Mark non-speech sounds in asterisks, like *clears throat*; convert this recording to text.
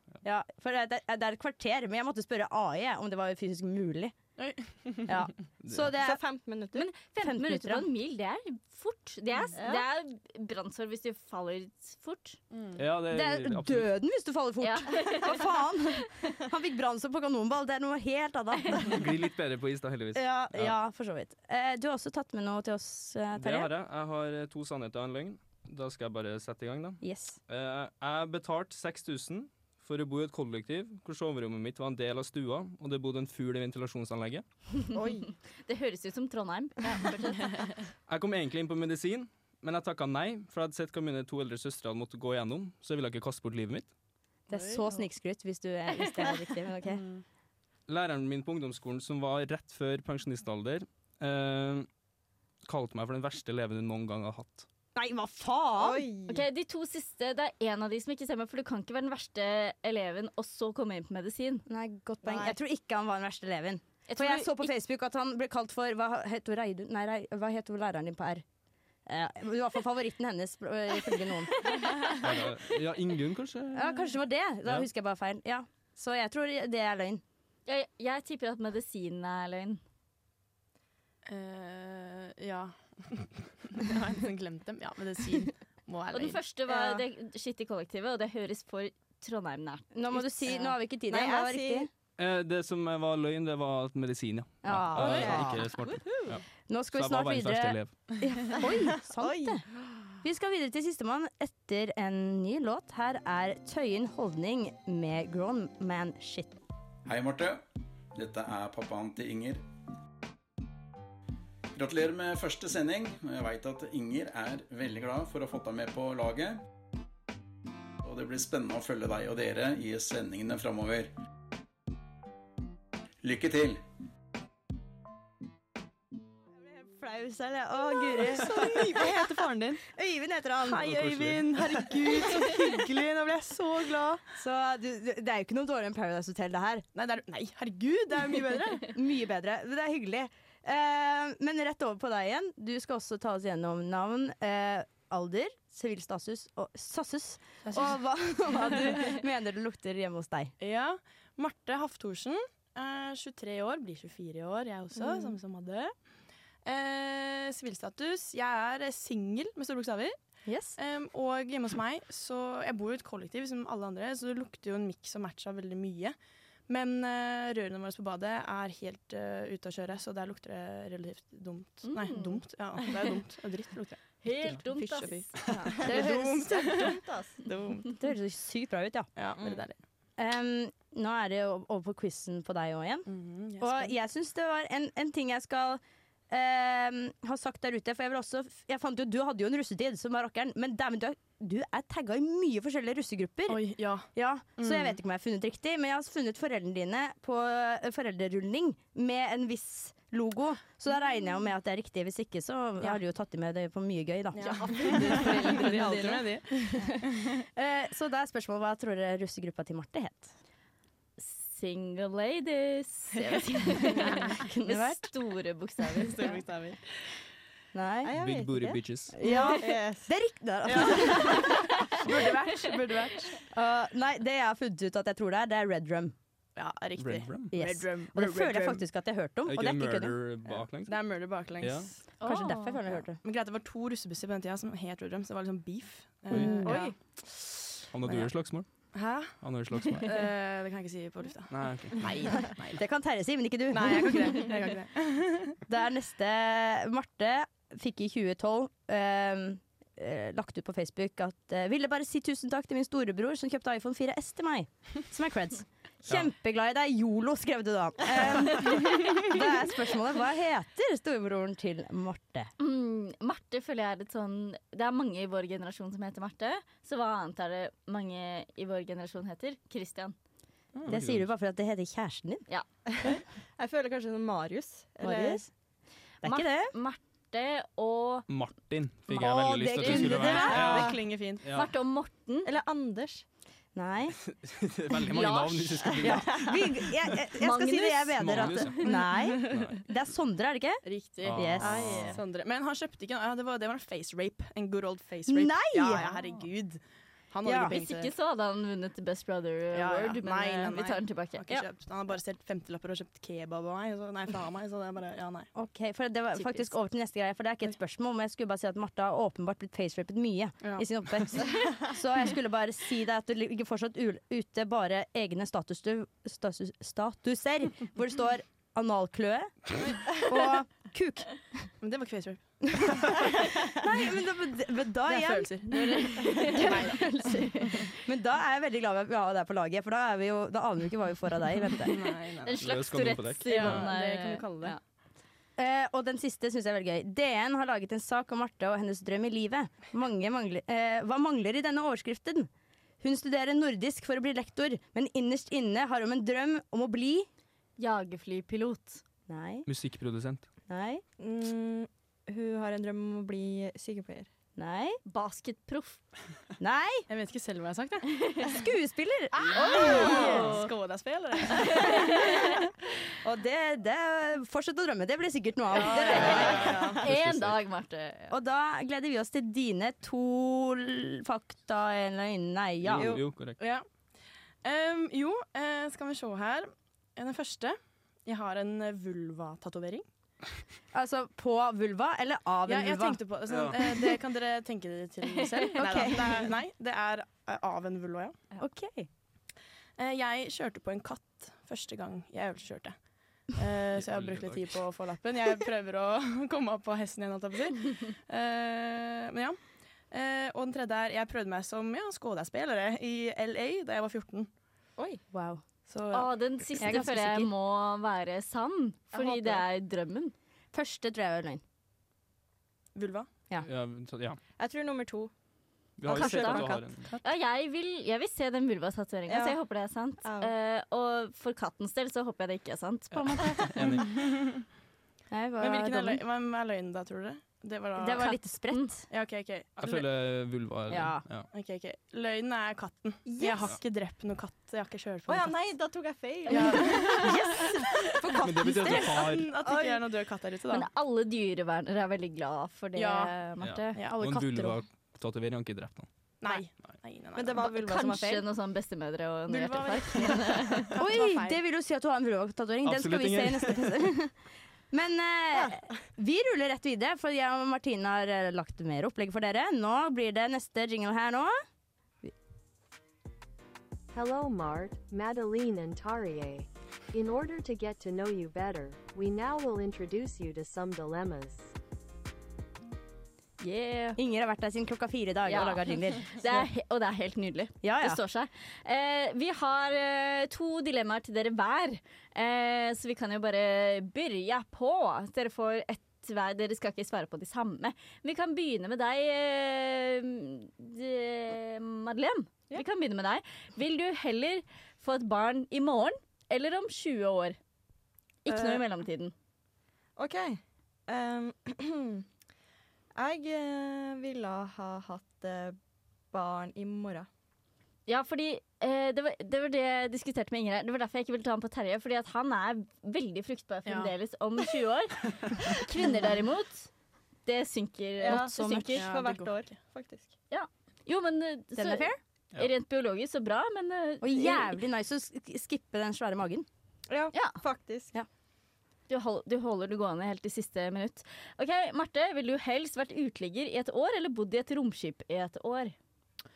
Ja, for det, det, det er et kvarter, men jeg måtte spørre AI om det var fysisk mulig. Ja. Så det er 15 minutter. Men 15 minutter på en mil, det er fort. Det er, Ja. det er brannsår hvis du faller fort. Ja, det, Det er absolutt. døden hvis du faller fort. Ja. *laughs* Hva faen? Han fikk brannsår på kanonball. Det er noe helt *laughs* annet. Glir litt bedre på is, da, heldigvis. Ja, ja, for så vidt. Eh, Du har også tatt med noe til oss, eh, Det har Terje. jeg. Jeg har eh, to sannheter og en løgn. Da skal jeg bare sette i gang, da. Yes. Eh, jeg betalte 6000 for å bo i et kollektiv hvor soverommet mitt var en del av stua, og det bodde en fugl i ventilasjonsanlegget. Det høres ut som Trondheim. Jeg kom egentlig inn på medisin, men jeg takka nei, for jeg hadde sett hva mine to eldre søstre hadde måttet gå igjennom, så jeg ville ikke kaste bort livet mitt. Det er så snikskryt hvis du eh, hvis det er riktig, men OK. Læreren min på ungdomsskolen, som var rett før pensjonistalder, eh, kalte meg for den verste eleven hun noen gang har hatt. Nei, hva faen? Ok, de to siste, Det er én av de som ikke stemmer, for du kan ikke være den verste eleven og så komme inn på medisin. Nei, godt poeng. Jeg tror ikke han var den verste eleven. Jeg for tror jeg du så på Facebook at han ble kalt for Hva het hun Reidun? Nei, Rei- hva het hun læreren din på R? Eh, I hvert fall favoritten hennes, eh, ifølge noen. Eller, Ja, Ingunn, kanskje? Ja, kanskje det var det. Da Ja. husker jeg bare feil. Ja. Så jeg tror det er løgn. Jeg, jeg tipper at medisinen er løgn. Eh, ja. *laughs* jeg har nesten glemt dem. Ja, medisin må være Og den løgn. første var Ja. det skitt i kollektivet, og det høres for Trondheim nært. Nå må du si, nå har vi ikke tid igjen. Hva var riktig? Eh, det som var løgn, det var at medisin, ja. Ja, Jeg var Ah, ok. Ikke smart. Ja. Nå skal vi Så jeg var snart verdens verste videre. elev. Ja, Oi, sant det. Vi skal videre til sistemann etter en ny låt. Her er Tøyen Holdning med Grown Man Shit. Hei, Marte. Dette er pappaen til Inger. Gratulerer med første sending. og Jeg veit at Inger er veldig glad for å ha fått deg med på laget. Og det blir spennende å følge deg og dere i sendingene framover. Lykke til! Flau selv, jeg. Å, guri. Hva heter faren din? *laughs* Øyvind heter han. Hei, Så koselig. Øyvind. Herregud, så hyggelig. Nå ble jeg så glad. Så du, du- Det er jo ikke noe dårligere enn Paradise Hotel, det her. Nei, herregud, det er jo mye bedre. *laughs* mye bedre. Men det er hyggelig. Eh, men rett over på deg igjen. Du skal også ta oss gjennom navn, eh, alder, sivil status og sassus. Og Sassus. hva, *laughs* hva du mener det lukter hjemme hos deg. Ja. Marte Hafthorsen. eh, 23 år, blir 24 i år, jeg også, Mm. samme som Madde. Eh, Sivilstatus. jeg er eh, singel, med store bokstaver. Em, og hjemme hos meg, så Jeg bor i et kollektiv som alle andre, så det lukter jo en miks og match av veldig mye. Men eh, rørene våre på badet er helt eh, ute å kjøre, så der lukter det relativt dumt. Nei, Mm. dumt. Ja, det er dumt. Det er dritt lukter det. Dritt. Helt dumt, Fysj og ass. fy. Ja. Det høres- *laughs* dumt. det er dumt, ass. Dumt. Det høres jo sykt bra ut, ja. Ja, veldig deilig. Um, nå er det jo over på quizen på deg òg igjen. jeg er og spent. jeg syns det var en, en ting jeg skal eh, har sagt der ute. For jeg, vil også, jeg fant jo, Du hadde jo en russetid som var rockeren, men dæven, du, er- du er tagga i mye forskjellige russegrupper. ja. Så jeg Mm. vet ikke om jeg har funnet riktig, men jeg har funnet foreldrene dine på eh, foreldrerulling med en viss logo. Så da regner jeg jo med at det er riktig. Hvis ikke, så har du jo tatt i med det på mye gøy, da. *laughs* Ja. Foreldrene De er alltid dine. med, *laughs* Eh, så da er spørsmålet hva tror dere russegruppa til Marte *laughs* het? Single ladies. Jeg *laughs* vet ikke. Kunne Med vært. store bokstaver. Store Nei, jeg Big vet booty ikke. bitches. *laughs* Ja, det er riktig. der, *laughs* altså. Burde vært. Burde vært. Uh, nei, det jeg har funnet ut at jeg tror det er, det er Red Rum. Ja, er riktig. Red Rum? Yes. Red Rum. Og det Red føler jeg Rum. faktisk at jeg har hørt om. og Er ikke det er det ikke kødding. murder baklengs? Det er murder baklengs. Ja. Kanskje derfor jeg føler jeg har hørt det. Men greit, det var to russebusser på den tida som het Red Rum, så det var liksom beef. Eh, Oi. ja. Oi. Havna du i slagsmål? Hæ? Havna du i slagsmål? Eh, det kan jeg ikke si på lufta. Nei, ok. Nei, nei. Det kan Terje si, men ikke du. Nei, jeg kan ikke det. Jeg kan ikke det. Det er neste Marte fikk i 2012 ehm, eh, lagt ut på Facebook at eh, Ville bare si tusen takk til min storebror som kjøpte iPhone 4S til meg. Som er *laughs* creds. Kjempeglad i deg, Yolo, skrev du da. Ehm, da er spørsmålet hva heter storebroren til Marte? Mm, Marte føler jeg er et sånn Det er mange i vår generasjon som heter Marte. Så hva annet er det mange i vår generasjon heter? Christian. Mm. Det sier du bare for at det heter kjæresten din. Ja. Jeg føler kanskje sånn Marius. eller- Marius? Det er ikke det. Marte og Martin fikk Å, jeg veldig lyst det til at du kunne skulle det være. vært. Ja. *laughs* Det klinger fint. Ja. Marte og Morten. Eller Anders. Nei. Det er Veldig mange Lars. navn hvis du skal bli Ja. Vi, jeg, jeg, jeg skal si det jeg mener. Magnus, At, ja. nei. Det er Sondre, er det ikke? Riktig. Ah. Yes. Sondre. Men han kjøpte ikke ja, det, var, det var en face rape. En good old face rape. Nei! Ja, ja, herregud. Han hadde Ja. ikke Hvis penger ikke til så hadde han vunnet Best Brother Ja, ja. Award, men Nei, nei, eh, nei. vi tar den tilbake. Han *laughs* har, ikke kjøpt, han har bare stjålet femtilapper og kjøpt kebab av meg. Så, nei, fra meg. Så det er bare Ja, nei. Ok, for Det var Typisk. faktisk over til neste greie, for det er ikke et spørsmål. Men jeg skulle bare si at Martha har åpenbart blitt facerapet mye Ja. i sin *laughs* oppvekst. Så jeg skulle bare si deg at det ligger fortsatt u- ute bare egne statusdu, status, statuser hvor det står analkløe og kuk. Men det var ikke face rape. Nei, men da, men da Det er igjen følelser. Men da er jeg veldig glad vi har deg på laget, for da, er vi jo, da aner vi ikke hva vi får av deg i vente. *laughs* En slags Løs kanon på Tourettes dekk. i Ja, bånn der. det kan du kalle det. Ja. Eh, og den siste syns jeg er veldig gøy. DN har laget en sak om Marte og hennes drøm i livet. Mange mangler, eh, hva mangler i denne overskriften? Hun studerer nordisk for å bli lektor, men innerst inne har hun en drøm om å bli Jagerflypilot. Nei. Musikkprodusent. Nei. Mm, hun har en drøm om å bli sykepleier. Nei. Basketproff. *laughs* Nei. Jeg vet ikke selv hva jeg har sagt, jeg. Skuespiller! Ah! Oi! Og det, det Fortsett å drømme. Det blir sikkert noe av. Det regner jeg med. *laughs* En dag, Marte. Og da gleder vi oss til dine to l- fakta eller Nei, ja. Jo, jo, korrekt. Ja. Ehm, jo, eh, skal vi se her. Den første. Jeg har en eh, vulvatatovering. Altså på vulva eller av en Ja, jeg vulva? tenkte på sånn, Ja. eh, Det kan dere tenke dere til *laughs* selv. Nei, da, Ok. det er, nei, det er eh, av en vulva, ja. OK. Eh, jeg kjørte på en katt første gang jeg øvelseskjørte. Eh, så jeg har brukt litt tid på å få lappen. Jeg prøver å *laughs* komme opp på hesten igjen. holdt jeg på å si. Eh, men ja. Eh, og den tredje er jeg prøvde meg som ja, skådespillere i LA da jeg var 14. Wow. Så, Å, ja. den Jeg siste er ganske føler jeg sikker. må være sann, fordi håper det er drømmen. Første tror jeg er løgn. Vulva. Ja, så- ja. Jeg tror nummer to. Vi har jo Kanskje sett det at var du har en Ja, jeg, vil, jeg vil se den vulvatatoveringa, Ja. så jeg håper det er sant. Ja. Eh, og for kattens del så håper jeg det ikke er sant. På en måte. Nei, hva Men er hvilken er dommen? løgn, hvem er løgnen da, tror dere? Det var da Det var litt spredt. Ja, ok, ok. Jeg føler vulva er Ja. ja. Ok, ok. Løgnen er katten. Jeg har Yes! ikke drept noen katt. Jeg har ikke kjørt Å på ja, noen katt. nei, da tok jeg feil. *laughs* Men det betyr at du har At det ikke er noen død katt der ute, Men da. alle dyrevernere er veldig glad for det, Ja. Marte. Ja. Og Alle en katter også. vulvatatovering har ikke drept noen. Nei. Nei, nei, nei. Men det var vulva som var Kanskje feil. noen sånn bestemødre og noe Vulva var hjerteinfarkt. Oi, det vil jo si at du har en vulvatatovering. Den skal Absolutt vi se i ingen. neste test. *laughs* Men eh, vi ruller rett videre, for jeg og Martine har eh, lagt mer opplegg for dere. Nå blir det neste jingle her nå. Hello, Mart, Madeline, and Tarie. In order to get to know you better, we now will introduce you to some dilemmas. Yeah. Inger har vært der siden klokka fire i dag Ja. og laga jingler. *laughs* Det er, he- og det er helt nydelig. Ja, ja. Det står seg. Eh, vi har eh, to dilemmaer til dere hver, eh, så vi kan jo bare begynne på. Dere får ett litt hver. Dere skal ikke svare på de samme. Vi kan begynne med deg, eh, de- Madeleine. Vi kan begynne med deg. Vil du heller få et barn i morgen eller om 20 år? Ikke noe Eh, i mellomtiden. OK. Ehm, *clears throat* jeg eh, ville ha hatt eh, barn i morgen. Ja, fordi eh, det, var, det var det jeg diskuterte med Ingrid. Det var derfor jeg ikke ville ta ham på Terje. Fordi at han er veldig fruktbar Ja. fremdeles om 20 år. Kvinner derimot, det synker. Ja, det det synker for hvert år, faktisk. Ja. Jo, men eh, Den så- er fair. Ja. Rent biologisk så bra, men eh, Og jævlig nice å sk- skippe den svære magen. Ja, faktisk. Du, hold, du holder det gående helt til siste minutt. Ok, Marte, ville du helst vært uteligger i et år eller bodd i et romskip i et år?